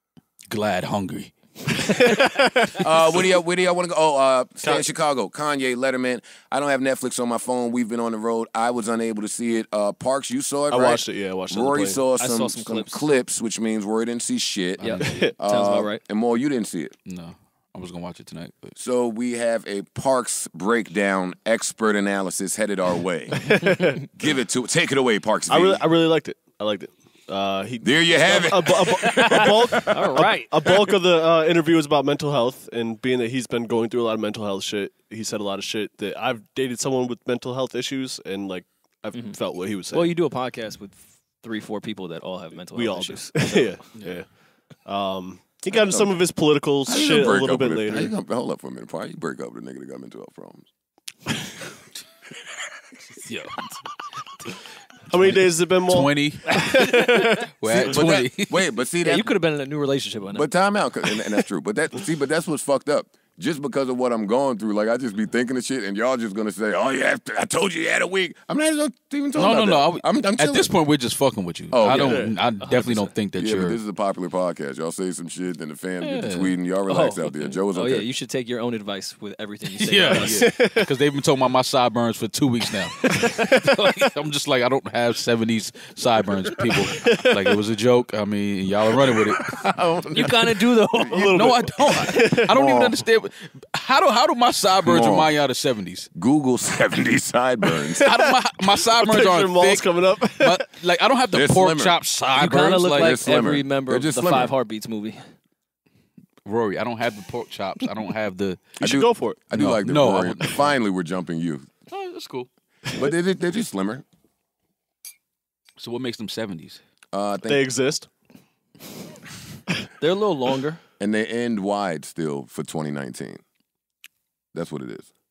glad hungry. Uh, where do y'all, where do y'all want to go? Oh, uh, stay in Chicago. Kanye, Letterman. I don't have Netflix on my phone. We've been on the road. I was unable to see it. Uh, Parks, you saw it, I right? watched it. Yeah, I watched it. on Rory plane. saw I some, saw some clips. which means Rory didn't see shit. Yeah. Uh, Sounds about right. And more, you didn't see it. No, I was gonna watch it tonight, but So we have a Parks breakdown, expert analysis headed our way. Give it to, take it away, Parks. V. I really, I really liked it. I liked it. Uh, he there you have it. a, a a bulk All right. a bulk of the uh, interview was about mental health, and being that he's been going through a lot of mental health shit, he said a lot of shit that I've dated someone with mental health issues, and like I've felt what he was saying. Well, you do a podcast with three, four people that all have mental we health all do. issues. yeah, yeah. Um, he got into some of his political shit gonna a little bit later. how you gonna- hold up for a minute. Why you break up with a nigga that got mental health problems? Yo, How many days has it been, Mo? twenty. We're at But twenty. that- wait, but see Yeah, that you could have been in a new relationship by now. But time out, and, and that's true. But that see, but that's what's fucked up. Just because of what I'm going through, like I just be thinking of shit, and y'all just gonna say, "Oh yeah, I told you you had a week." I'm not even talking No, no, about no. that. I- I'm, I'm At this point, we're just fucking with you. Oh, I yeah. don't. I definitely don't think that yeah, but you're. this is a popular podcast. Y'all say some shit, then the fans get to Yeah. tweeting. Y'all oh, relax Oh, out there. okay. Joe was Oh yeah, you should take your own advice with everything you say. Yeah, about yeah. Because they've been talking about my sideburns for two weeks now. Like, I'm just like I don't have '70s sideburns, people. Like it was a joke. I mean, y'all are running with it. You kind of do though. no, I don't. I, I don't even understand. What- How do how do my sideburns remind y'all of the '70s? Google 70 sideburns. How do my my sideburns aren't Mal's thick? coming up. But, like I don't have the They're pork slimmer. chop You sideburns. kind of look like, like slimmer. every member They're of just the slimmer. Five Heartbeats movie. Rory. I don't have the pork chops. I don't have the. You should do- go for it. I do No, like the no, I Rory. would- Finally, we're jumping you, Oh, that's cool. but they're, they're just slimmer. So what makes them '70s? Uh, I think, They exist. They're a little longer. And they end wide still for 2019. That's what it is.